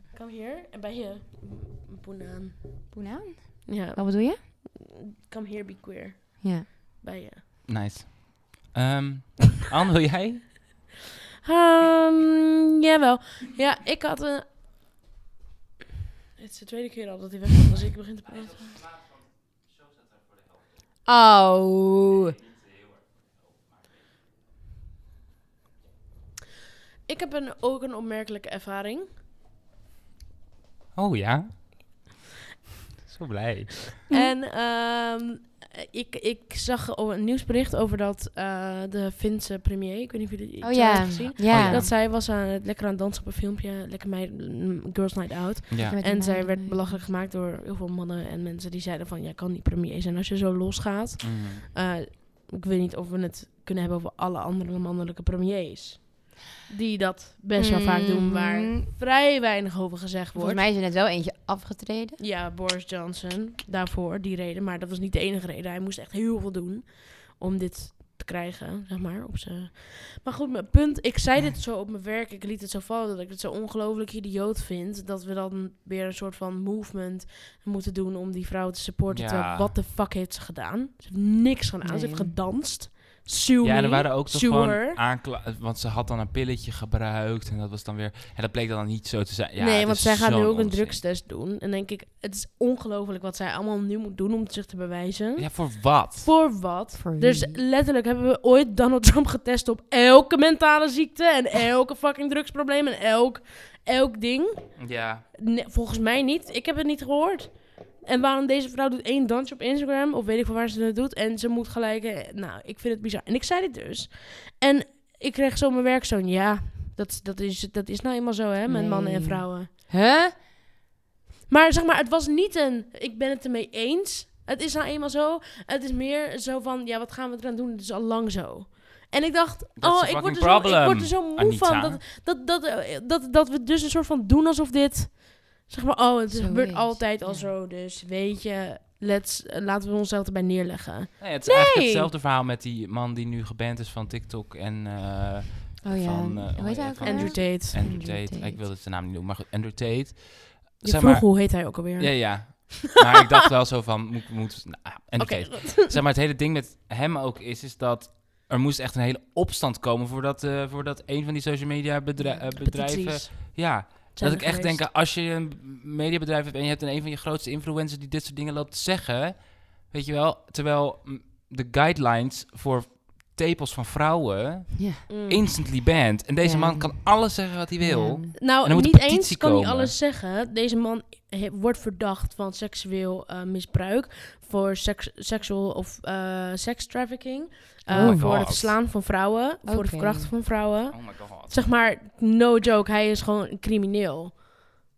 Come here. En bij je. M- Poenaan. Poenaan? Ja. Oh, Wat bedoel je? Oh, Come here, be queer. Ja. Bij je. Nice. Ehm Anne, wil jij? Ehm, jawel. Ja, ik had een... Het is de tweede keer al dat hij weggaat als ik begin te praten. Oh. Ik heb een, ook een opmerkelijke ervaring. Oh ja. Zo blij. En ehm, ik, ik zag o- een nieuwsbericht over dat eh, de Finse premier, ik weet niet of jullie het Oh ja. hebben gezien. Ja. Oh, Dat zij was aan het lekker aan het dansen op een filmpje, lekker meid, mm, Girls Night Out. Ja. Met die En zij meiden werd erbij. belachelijk gemaakt door heel veel mannen en mensen die zeiden van, jij kan niet premier zijn als je zo losgaat. Mm. Eh, ik weet niet of we het kunnen hebben over alle andere mannelijke premiers. Die dat best wel vaak doen, waar Mm, vrij weinig over gezegd wordt. Volgens mij is er net wel eentje afgetreden. Ja, Boris Johnson, daarvoor, die reden. Maar dat was niet de enige reden. Hij moest echt heel veel doen om dit te krijgen, zeg maar. Op zijn... Maar goed, mijn punt, ik zei dit zo op mijn werk. Ik liet het zo vallen dat ik het zo ongelooflijk idioot vind. Dat we dan weer een soort van movement moeten doen om die vrouw te supporten. Ja. Terwijl, wat de fuck heeft ze gedaan? Ze heeft niks gedaan. Ze heeft Nee. gedanst. Sue Ja, en me. er waren ook toch Sue her. gewoon aanklachten. Want ze had dan een pilletje gebruikt. En dat was dan weer. En dat bleek dan niet zo te zijn. Ja, nee, het want is zij gaat nu zo'n ook een onzin. drugstest doen. En denk ik, het is ongelooflijk wat zij allemaal nu moet doen om zich te bewijzen. Ja, voor wat? Voor wat? Voor wie? Dus letterlijk hebben we ooit Donald Trump getest op elke mentale ziekte en elke fucking drugsprobleem en elk, elk ding. Ja. Nee, volgens mij niet. Ik heb het niet gehoord. En waarom deze vrouw doet één dansje op Instagram of weet ik van waar ze het doet en ze moet gelijk. eh, Nou, ik vind het bizar. En ik zei dit dus. En ik kreeg zo mijn werk zo'n ja. Dat, dat, is, dat is nou eenmaal zo, hè, met Nee. mannen en vrouwen. Huh? Maar zeg maar, het was niet een ik ben het ermee eens. Het is nou eenmaal zo. Het is meer zo van ja, wat gaan we eraan doen? Het is al lang zo. En ik dacht, That's a oh, ik word, fucking er zo, ik problem, word er zo moe Anita. van. Dat, dat, dat, eh, dat, dat we dus een soort van doen alsof dit. Zeg maar, oh, het Zo gebeurt is, altijd al ja. zo. Dus weet je, let's, eh, laten we onszelf erbij neerleggen. Nee, het is eigenlijk Nee. hetzelfde verhaal met die man die nu geband is van TikTok en eh Oh ja. Van, eh, Hoe heet hij ook van- Andrew alweer? Tate. Andrew Andrew Tate. Tate. Ik wilde zijn naam niet noemen, maar goed, Andrew Tate. Je Zeg vroeg maar- hoe heet hij ook alweer? Ja, ja. Maar ik dacht wel zo van, moet... moet nou, ah, Andrew Oké. Tate. Zeg maar, het hele ding met hem ook is, is dat er moest echt een hele opstand komen voordat, eh, voordat een van die social media bedrij- eh, bedrijven... Petities Ja, zijn dat er ik echt geweest. denk, als je een mediabedrijf hebt en je hebt een, een van je grootste influencers die dit soort dingen loopt te zeggen, weet je wel, terwijl mm, de guidelines voor tepels van vrouwen Ja. Mm. instantly banned. En deze Ja. man kan alles zeggen wat hij wil. Ja. Nou, En er moet niet een petitie eens kan hij komen. alles zeggen. Deze man he- wordt verdacht van seksueel eh, misbruik, voor seks, seksual of eh sekstrafficking, eh, Oh my voor God. het slaan van vrouwen, voor Oké. het verkrachten van vrouwen. Oh my god. Zeg maar, no joke, hij is gewoon een crimineel.